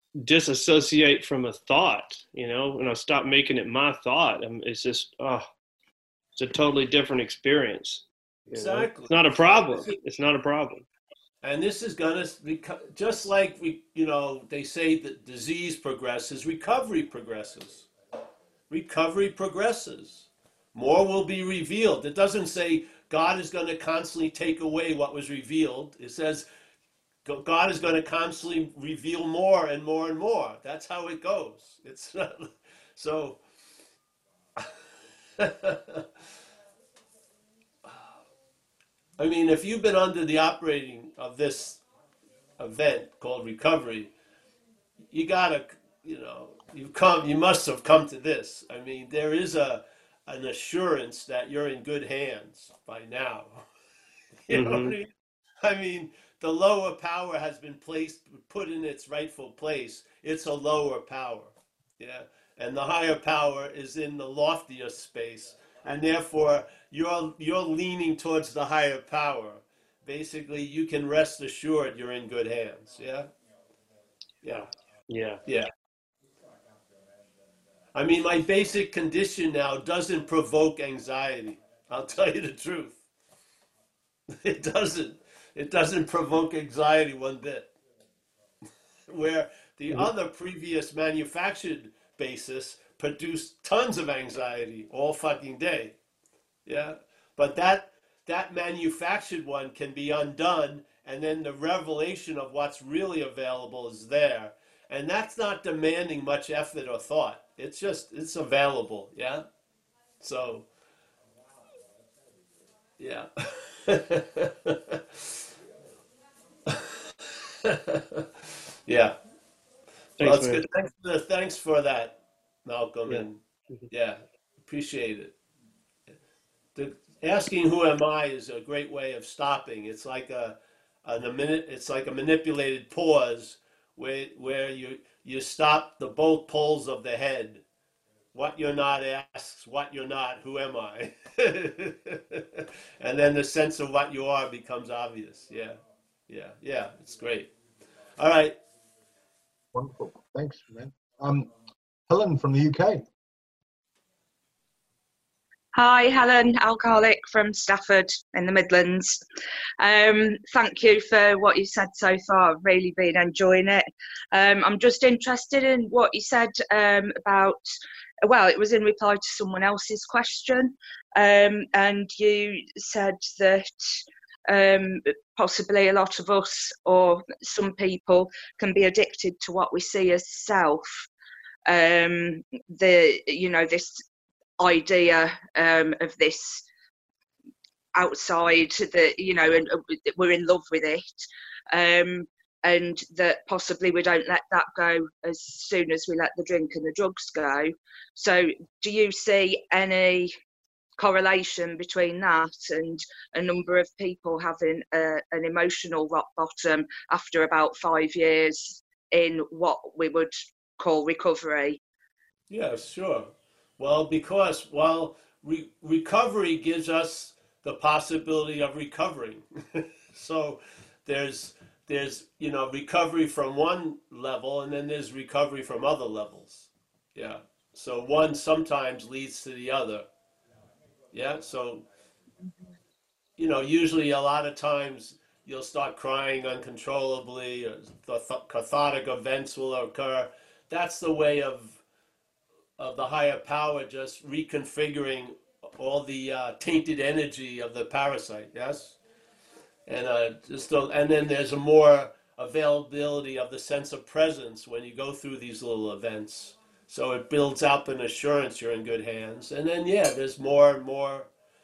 disassociate from a thought, you know, when I stop making it my thought, um, it's just, oh, it's a totally different experience. Exactly. Know? It's not a problem. It's not a problem. And this is going to be just like we, you know, they say that disease progresses, recovery progresses. Recovery progresses. More will be revealed. It doesn't say God is going to constantly take away what was revealed. It says God is going to constantly reveal more and more and more. That's how it goes. It's not, so. I mean, if you've been under the operating of this event called recovery, you gotta, you know, you've come, you must have come to this. I mean, there is a an assurance that you're in good hands by now. you mm-hmm. know I mean? I mean? The lower power has been placed, put in its rightful place. It's a lower power, yeah, and the higher power is in the loftier space, and therefore you're you're leaning towards the higher power. Basically, you can rest assured you're in good hands. Yeah. Yeah. Yeah. Yeah. I mean, my basic condition now doesn't provoke anxiety. I'll tell you the truth. It doesn't. It doesn't provoke anxiety one bit. Where the mm-hmm. other previous manufactured basis produced tons of anxiety all fucking day. Yeah. But that that manufactured one can be undone and then the revelation of what's really available is there. And that's not demanding much effort or thought. It's just it's available, yeah? So yeah. yeah. Thanks, well, good. Thanks for, thanks for that, Malcolm. Yeah. And yeah, appreciate it the asking who am I is a great way of stopping. It's like a, a, a minute. It's like a manipulated pause where where you you stop the both poles of the head. What you're not asks what you're not. Who am I? and then the sense of what you are becomes obvious. Yeah, yeah, yeah. It's great. All right. Wonderful. Thanks, man. Um, Helen from the UK. Hi, Helen, alcoholic from Stafford in the Midlands. Um, thank you for what you said so far. I've really been enjoying it. Um, I'm just interested in what you said um, about, well, it was in reply to someone else's question, um, and you said that um, possibly a lot of us or some people can be addicted to what we see as self. Um, the you know this idea um, of this outside that you know and uh, we're in love with it um, and that possibly we don't let that go as soon as we let the drink and the drugs go. So do you see any correlation between that and a number of people having a, an emotional rock bottom after about five years in what we would call recovery yeah sure well, because well, re- recovery gives us the possibility of recovering. so there's there's you know recovery from one level, and then there's recovery from other levels. Yeah. So one sometimes leads to the other. Yeah. So you know, usually a lot of times you'll start crying uncontrollably, or th- cathartic events will occur. That's the way of of the higher power just reconfiguring all the uh, tainted energy of the parasite. Yes, and uh, just and then there's a more availability of the sense of presence when you go through these little events. So it builds up an assurance you're in good hands. And then, yeah, there's more and more